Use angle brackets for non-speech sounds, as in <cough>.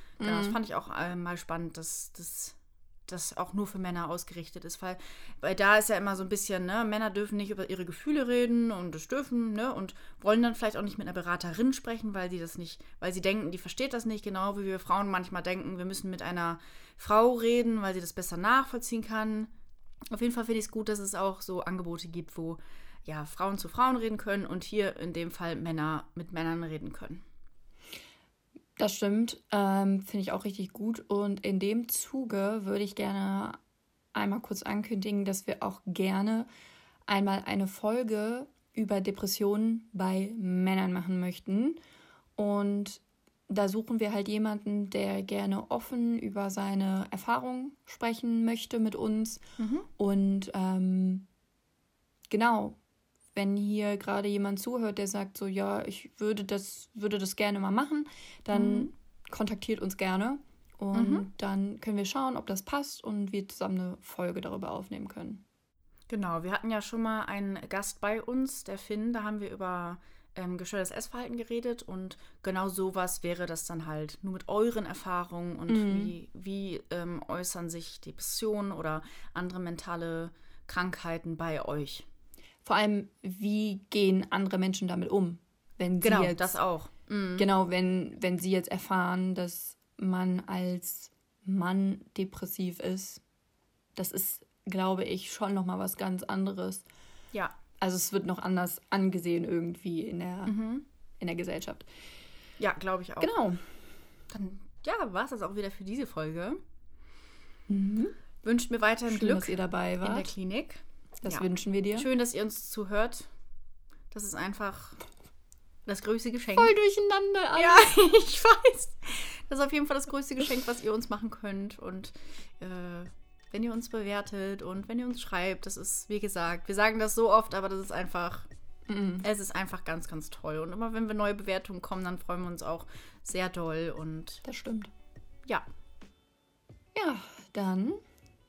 Genau, mhm. das fand ich auch äh, mal spannend, dass das das auch nur für Männer ausgerichtet ist, weil, weil da ist ja immer so ein bisschen, ne, Männer dürfen nicht über ihre Gefühle reden und das dürfen, ne, und wollen dann vielleicht auch nicht mit einer Beraterin sprechen, weil sie das nicht, weil sie denken, die versteht das nicht, genau wie wir Frauen manchmal denken, wir müssen mit einer Frau reden, weil sie das besser nachvollziehen kann. Auf jeden Fall finde ich es gut, dass es auch so Angebote gibt, wo ja, Frauen zu Frauen reden können und hier in dem Fall Männer mit Männern reden können. Das stimmt. Ähm, Finde ich auch richtig gut. Und in dem Zuge würde ich gerne einmal kurz ankündigen, dass wir auch gerne einmal eine Folge über Depressionen bei Männern machen möchten. Und da suchen wir halt jemanden, der gerne offen über seine Erfahrungen sprechen möchte mit uns. Mhm. Und ähm, genau, wenn hier gerade jemand zuhört, der sagt so, ja, ich würde das, würde das gerne mal machen, dann mhm. kontaktiert uns gerne. Und mhm. dann können wir schauen, ob das passt und wir zusammen eine Folge darüber aufnehmen können. Genau, wir hatten ja schon mal einen Gast bei uns, der Finn, da haben wir über ähm, gestörtes Essverhalten geredet und genau sowas wäre das dann halt nur mit euren Erfahrungen und mhm. wie, wie ähm, äußern sich Depressionen oder andere mentale Krankheiten bei euch. Vor allem, wie gehen andere Menschen damit um? Wenn sie genau, jetzt, das auch. Mhm. Genau, wenn, wenn sie jetzt erfahren, dass man als Mann depressiv ist, das ist, glaube ich, schon nochmal was ganz anderes. Ja. Also es wird noch anders angesehen irgendwie in der, mhm. in der Gesellschaft. Ja, glaube ich auch. Genau. Dann, ja, war es das auch wieder für diese Folge. Mhm. Wünscht mir weiterhin Schön, Glück dass ihr dabei wart. in der Klinik. Das ja. wünschen wir dir. Schön, dass ihr uns zuhört. Das ist einfach das größte Geschenk. Voll durcheinander alles. Ja, <laughs> ich weiß. Das ist auf jeden Fall das größte Geschenk, was ihr uns machen könnt. Und äh, wenn ihr uns bewertet und wenn ihr uns schreibt, das ist, wie gesagt, wir sagen das so oft, aber das ist einfach, mm. es ist einfach ganz, ganz toll. Und immer wenn wir neue Bewertungen kommen, dann freuen wir uns auch sehr doll. Und das stimmt. Ja. Ja, dann